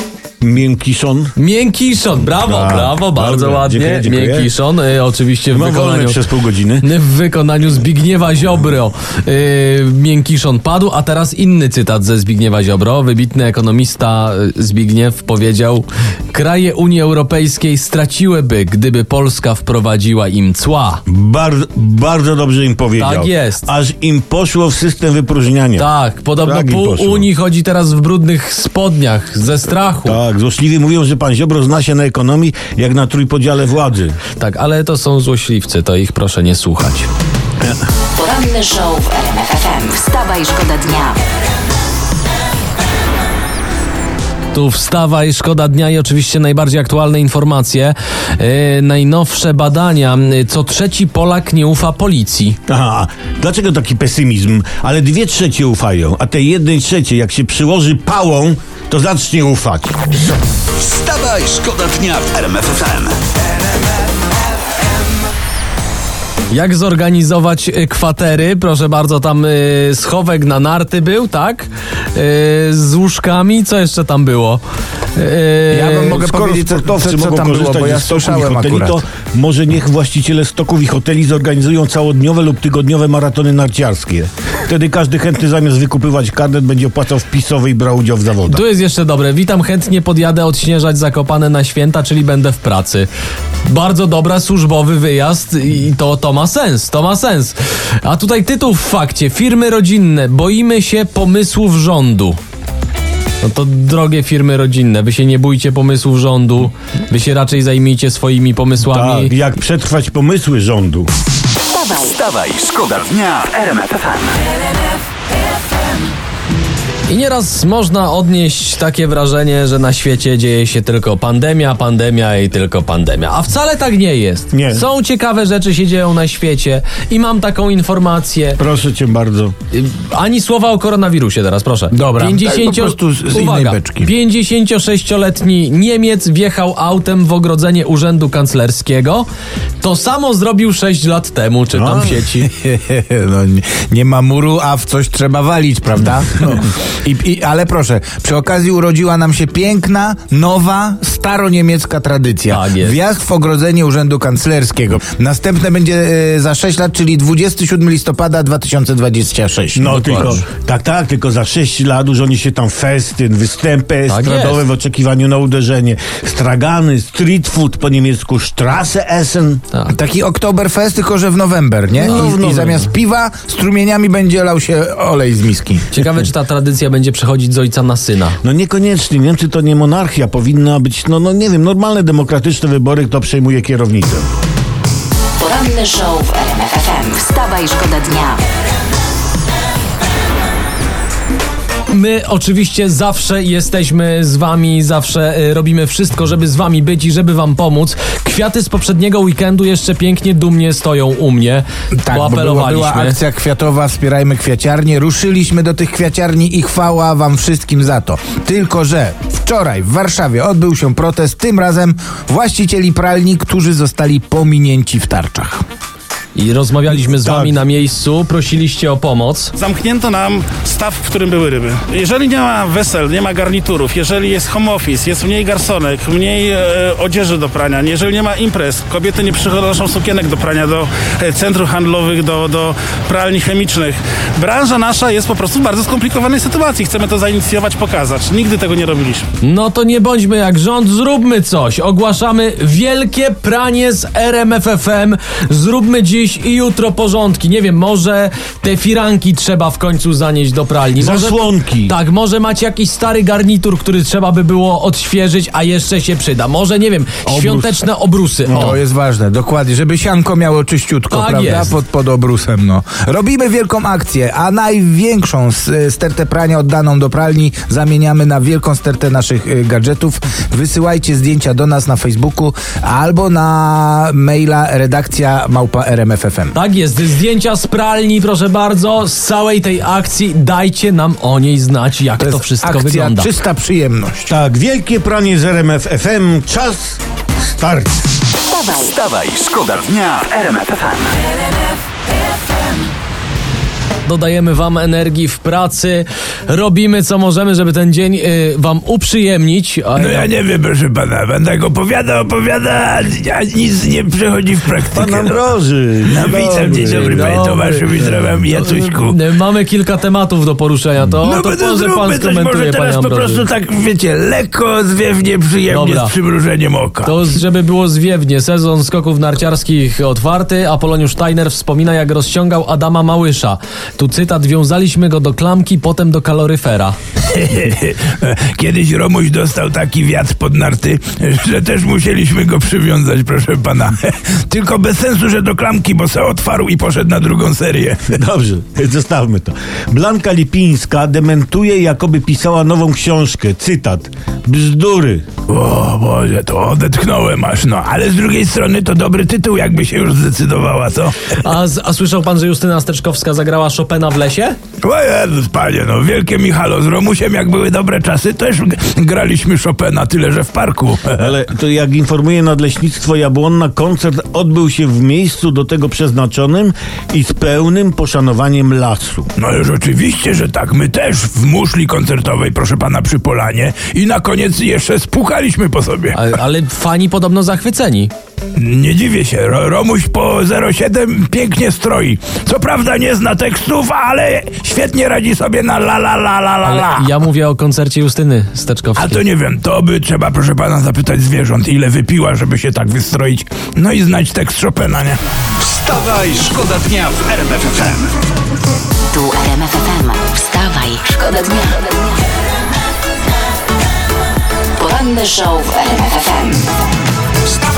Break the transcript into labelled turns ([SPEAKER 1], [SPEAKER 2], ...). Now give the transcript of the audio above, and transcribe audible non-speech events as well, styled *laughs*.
[SPEAKER 1] Miękiszon.
[SPEAKER 2] Miękiszon. Brawo,
[SPEAKER 1] Tak,
[SPEAKER 2] brawo, bardzo
[SPEAKER 1] dobrze.
[SPEAKER 2] ładnie.
[SPEAKER 1] Dziękuję, dziękuję.
[SPEAKER 2] Miękiszon. Y, oczywiście w
[SPEAKER 1] Mam
[SPEAKER 2] wykonaniu...
[SPEAKER 1] przez pół godziny. *laughs*
[SPEAKER 2] W wykonaniu Zbigniewa Ziobro yy, Miękiszon padł, a teraz inny cytat ze Zbigniewa Ziobro. Wybitny ekonomista y, Zbigniew powiedział Kraje Unii Europejskiej straciłyby, gdyby Polska wprowadziła im cła.
[SPEAKER 1] Bardzo, bardzo dobrze im powiedział.
[SPEAKER 2] Tak jest.
[SPEAKER 1] Aż im poszło w system wypróżniania.
[SPEAKER 2] Tak, podobno
[SPEAKER 1] Tak
[SPEAKER 2] pół. Unii chodzi teraz w brudnych spodniach ze strachu.
[SPEAKER 1] Tak, złośliwi mówią, że pan Ziobro zna się na ekonomii jak na trójpodziale władzy.
[SPEAKER 2] Tak, ale to są złośliwcy, to ich proszę nie słuchać.
[SPEAKER 3] Poranny show w RMFFM. Wstawaj, szkoda dnia.
[SPEAKER 2] Tu wstawa i szkoda dnia i oczywiście najbardziej aktualne informacje. Yy, najnowsze badania. Yy, Co trzeci Polak nie ufa policji.
[SPEAKER 1] Aha, dlaczego taki pesymizm? Ale dwie trzecie ufają, a tej jednej trzeciej, jak się przyłoży pałą, to zacznie ufać.
[SPEAKER 4] Wstawaj, szkoda dnia w RMFFM.
[SPEAKER 2] Jak zorganizować y, kwatery? Proszę bardzo, tam y, schowek na narty był, tak? Y, z łóżkami. Co jeszcze tam było? Y,
[SPEAKER 5] Ja wam mogę
[SPEAKER 1] Skoro
[SPEAKER 5] powiedzieć, co,
[SPEAKER 1] sportowcy
[SPEAKER 5] co, co
[SPEAKER 1] mogą
[SPEAKER 5] tam było,
[SPEAKER 1] korzystać
[SPEAKER 5] bo ja
[SPEAKER 1] ze stoków i
[SPEAKER 5] słyszałem
[SPEAKER 1] hoteli,
[SPEAKER 5] akurat.
[SPEAKER 1] to może niech właściciele stoków i hoteli zorganizują całodniowe lub tygodniowe maratony narciarskie. Wtedy każdy chętny zamiast wykupywać karnet będzie opłacał wpisowy i brał udział w zawodach.
[SPEAKER 2] Tu jest jeszcze dobre. Witam, chętnie podjadę odśnieżać Zakopane na święta, czyli będę w pracy. Bardzo dobra, służbowy wyjazd i to, to ma sens, to ma sens. A tutaj tytuł w fakcie. Firmy rodzinne. Boimy się pomysłów rządu. No to drogie firmy rodzinne, wy się nie bójcie pomysłów rządu, wy się raczej zajmijcie swoimi pomysłami.
[SPEAKER 1] Tak, jak przetrwać pomysły rządu.
[SPEAKER 3] Wstawaj,
[SPEAKER 4] Wstawaj, szkoda dnia w RMFFM.
[SPEAKER 2] I nieraz można odnieść takie wrażenie, że na świecie dzieje się tylko pandemia, pandemia i tylko pandemia. A wcale tak nie jest.
[SPEAKER 1] Nie.
[SPEAKER 2] Są ciekawe rzeczy się dzieją na świecie i mam taką informację.
[SPEAKER 1] Proszę cię bardzo.
[SPEAKER 2] Ani słowa o koronawirusie teraz, proszę.
[SPEAKER 5] Dobra,
[SPEAKER 2] 50...
[SPEAKER 5] tak po prostu z- z
[SPEAKER 2] Uwaga,
[SPEAKER 5] beczki.
[SPEAKER 2] 56-letni Niemiec wjechał autem w ogrodzenie urzędu kanclerskiego. To samo zrobił 6 lat temu, czytam
[SPEAKER 5] No.
[SPEAKER 2] w sieci. *laughs*
[SPEAKER 5] no, nie, nie ma muru, a w coś trzeba walić, prawda? No. *laughs* *laughs* I, i, ale proszę, przy okazji urodziła nam się piękna, nowa, staroniemiecka tradycja.
[SPEAKER 2] Tak jest.
[SPEAKER 5] Wjazd w ogrodzenie Urzędu Kanclerskiego. Następne będzie e, za 6 lat, czyli 27 listopada 2026.
[SPEAKER 1] No tylko, tak, tak, tylko za 6 lat urządzi się tam festyn, występy estradowe
[SPEAKER 2] jest.
[SPEAKER 1] w oczekiwaniu na uderzenie, stragany, street food po niemiecku, Strasse Essen.
[SPEAKER 2] Tak.
[SPEAKER 5] Taki Oktoberfest, tylko że w november, nie?
[SPEAKER 1] No, w
[SPEAKER 5] I, I
[SPEAKER 1] november.
[SPEAKER 5] zamiast piwa strumieniami będzie lał się olej z miski.
[SPEAKER 2] Ciekawe, czy ta tradycja będzie przechodzić z ojca na syna. *laughs*
[SPEAKER 1] No niekoniecznie, Niemcy to nie monarchia, powinna być, no, no nie wiem, normalne demokratyczne wybory, kto przejmuje kierownicę.
[SPEAKER 3] Poranny show w RMFFM. Wstawaj, szkoda dnia.
[SPEAKER 2] my oczywiście zawsze jesteśmy z wami, zawsze y, robimy wszystko, żeby z wami być i żeby wam pomóc. Kwiaty z poprzedniego weekendu jeszcze pięknie, dumnie stoją u mnie,
[SPEAKER 5] Tak,
[SPEAKER 2] bo
[SPEAKER 5] była, była akcja kwiatowa, wspierajmy kwiaciarnię. Ruszyliśmy do tych kwiaciarni i chwała wam wszystkim za to. Tylko, że wczoraj w Warszawie odbył się protest, tym razem właścicieli pralni, którzy zostali pominięci w tarczach.
[SPEAKER 2] I rozmawialiśmy z
[SPEAKER 1] Tak.
[SPEAKER 2] wami na miejscu, prosiliście o pomoc.
[SPEAKER 6] Zamknięto nam staw, w którym były ryby. Jeżeli nie ma wesel, nie ma garniturów, jeżeli jest home office, jest mniej garsonek, mniej e, odzieży do prania, jeżeli nie ma imprez, kobiety nie przynoszą sukienek do prania, do e, centrów handlowych, do, do pralni chemicznych. Branża nasza jest po prostu w bardzo skomplikowanej sytuacji. Chcemy to zainicjować, pokazać. Nigdy tego nie robiliśmy.
[SPEAKER 2] No to nie bądźmy jak rząd, zróbmy coś. Ogłaszamy wielkie pranie z RMFFM. Zróbmy dziś i jutro porządki. Nie wiem, może te firanki trzeba w końcu zanieść do pralni. Może,
[SPEAKER 1] Zasłonki.
[SPEAKER 2] tak, może macie jakiś stary garnitur, który trzeba by było odświeżyć, a jeszcze się przyda. Może, nie wiem, świąteczne obrusy. O.
[SPEAKER 5] To jest ważne, dokładnie, żeby sianko miało czyściutko,
[SPEAKER 2] Tak
[SPEAKER 5] prawda?
[SPEAKER 2] jest.
[SPEAKER 5] Pod, pod obrusem, no. Robimy wielką akcję, a największą s- stertę prania oddaną do pralni zamieniamy na wielką stertę naszych y, gadżetów. Wysyłajcie zdjęcia do nas na Facebooku albo na maila redakcja małpa RMFFM.
[SPEAKER 2] Tak jest, zdjęcia z pralni, proszę bardzo, z całej tej akcji. Dajcie nam o niej znać, jak to,
[SPEAKER 5] jest
[SPEAKER 2] wszystko
[SPEAKER 5] akcja,
[SPEAKER 2] wygląda.
[SPEAKER 5] czysta przyjemność.
[SPEAKER 1] Tak, wielkie pranie z RMF FM. Czas start.
[SPEAKER 3] Wstawaj,
[SPEAKER 4] Wstawaj, szkoda dnia w RMF FM.
[SPEAKER 2] Dodajemy wam energii w pracy, robimy co możemy, żeby ten dzień y, wam uprzyjemnić. A
[SPEAKER 7] No ja nie wiem, proszę pana, pan tak opowiada, opowiada, a nic nie przechodzi w praktykę.
[SPEAKER 1] Pan Ambroży.
[SPEAKER 7] No witam, dzień dobry, panie Tomaszu, Wizdrowiam, Jacuśku.
[SPEAKER 2] Y, Mamy kilka tematów do poruszenia, to,
[SPEAKER 7] No
[SPEAKER 2] to
[SPEAKER 7] to
[SPEAKER 2] może pan
[SPEAKER 7] zróbmy coś, może
[SPEAKER 2] skomentuje, panie
[SPEAKER 7] teraz po
[SPEAKER 2] Ambroży.
[SPEAKER 7] prostu tak, wiecie, lekko, zwiewnie, przyjemnie,
[SPEAKER 2] Dobra.
[SPEAKER 7] z przymrużeniem oka.
[SPEAKER 2] To żeby było zwiewnie, sezon skoków narciarskich otwarty, Apoloniusz Steiner wspomina jak rozciągał Adama Małysza. Tu cytat, wiązaliśmy go do klamki, potem do kaloryfera. *laughs*
[SPEAKER 7] Kiedyś Romuś dostał taki wiatr pod narty, że też musieliśmy go przywiązać, proszę pana. *laughs* Tylko bez sensu, że do klamki, bo se otwarł i poszedł na drugą serię. *laughs*
[SPEAKER 1] Dobrze, zostawmy to. Blanka Lipińska dementuje, jakoby pisała nową książkę. Cytat. Bzdury.
[SPEAKER 7] O Boże, to odetchnąłem aż, no. Ale z drugiej strony to dobry tytuł, jakby się już zdecydowała, co?
[SPEAKER 2] A, a słyszał pan, że Justyna Steczkowska zagrała Chopina w lesie?
[SPEAKER 7] O Jezus, panie, no wielkie Michalo, z Romusiem jak były dobre czasy, też graliśmy Chopina, tyle że w parku. *laughs*
[SPEAKER 1] Ale to jak informuje Nadleśnictwo Jabłonna, koncert odbył się w miejscu do tego przeznaczonym i z pełnym poszanowaniem lasu.
[SPEAKER 7] No już oczywiście, że tak, my też w muszli koncertowej, proszę pana, przy Polanie i na koniec jeszcze spukaliśmy po sobie.
[SPEAKER 2] Ale, ale fani podobno zachwyceni.
[SPEAKER 7] Nie dziwię się, Ro Romuś po 07 pięknie stroi. Co prawda nie zna tekstów, ale świetnie radzi sobie na la la la la la
[SPEAKER 2] Ale
[SPEAKER 7] la.
[SPEAKER 2] ja mówię o koncercie Justyny
[SPEAKER 7] A
[SPEAKER 2] Steczkowskiej.
[SPEAKER 7] to nie wiem, to by trzeba, proszę pana, zapytać zwierząt, ile wypiła, żeby się tak wystroić. No i znać tekst Chopina, nie?
[SPEAKER 4] Wstawaj, szkoda dnia w RMF FM.
[SPEAKER 3] tu RMF FM. Wstawaj, szkoda dnia. Poranny show w RMF FM.